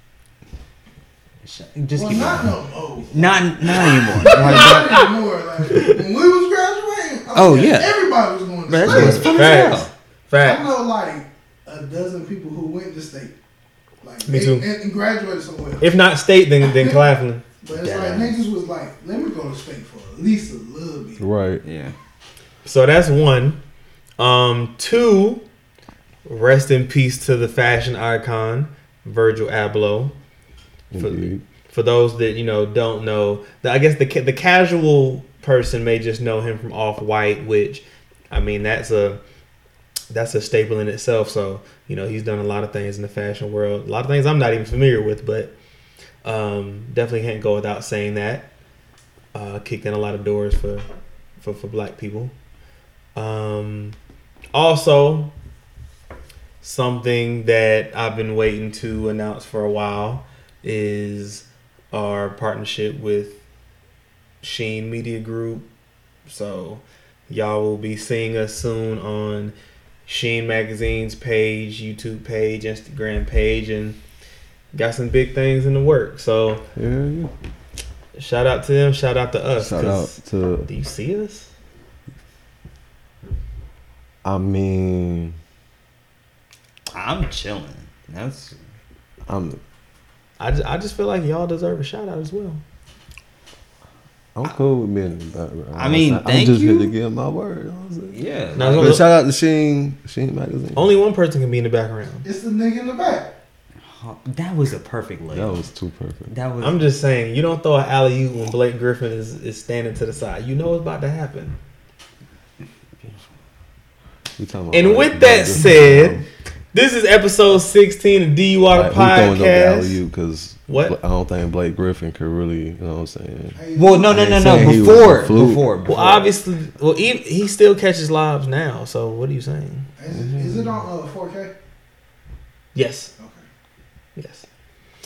Sh- Just well, keep not going. no more. Not not anymore. Like, Not anymore. Like when we was graduating. I Oh, mean, yeah. Everybody was going to Bro, state. that was fun as Facts. hell. I Facts. know like a dozen people who went to state. Like Me they- too. And, and graduated somewhere. If not state, then then Claflin. but it's Yeah. like niggas was like, let me go to state for at least a little bit. right. Yeah. So that's one. Um, two. Rest in peace to the fashion icon Virgil Abloh. For- Indeed. For those that you know don't know, the, I guess the ca- the casual person may just know him from Off White, which I mean that's a that's a staple in itself. So you know he's done a lot of things in the fashion world, a lot of things I'm not even familiar with, but um, definitely can't go without saying that. Uh, kicked in a lot of doors for for, for black people. Um, also, something that I've been waiting to announce for a while is our partnership with Sheen Media Group. So, y'all will be seeing us soon on Sheen Magazine's page, YouTube page, Instagram page, and got some big things in the work. So Yeah, yeah. shout out to them. Shout out to us. Shout 'cause- out to. Do you see us? I mean, I'm chilling. That's I'm. I just, I just feel like y'all deserve a shout out as well. I'm cool with being in the background. I mean, I'm thank just you. here to give my word. you know what I'm saying? yeah. No, no, But no. shout out to Sheen, Sheen magazine. Only one person can be in the background. It's the nigga in the back. Huh, That was a perfect layup. that was too perfect. That was. I'm just saying, you don't throw an alley oop when Blake Griffin is, is standing to the side. You know what's about to happen. We talking about And like, with that just- said, this is episode 16 of DUI like, we throwing up alley podcast. oop because What? I don't think Blake Griffin could really. You know what I'm saying? Hey, well, no, no, I no, ain't no. saying he was Before, a fluke. before, Well, before. obviously, well, he, he still catches lives now. So what are you saying? Is it, is it on uh, 4K? Yes, Okay. yes.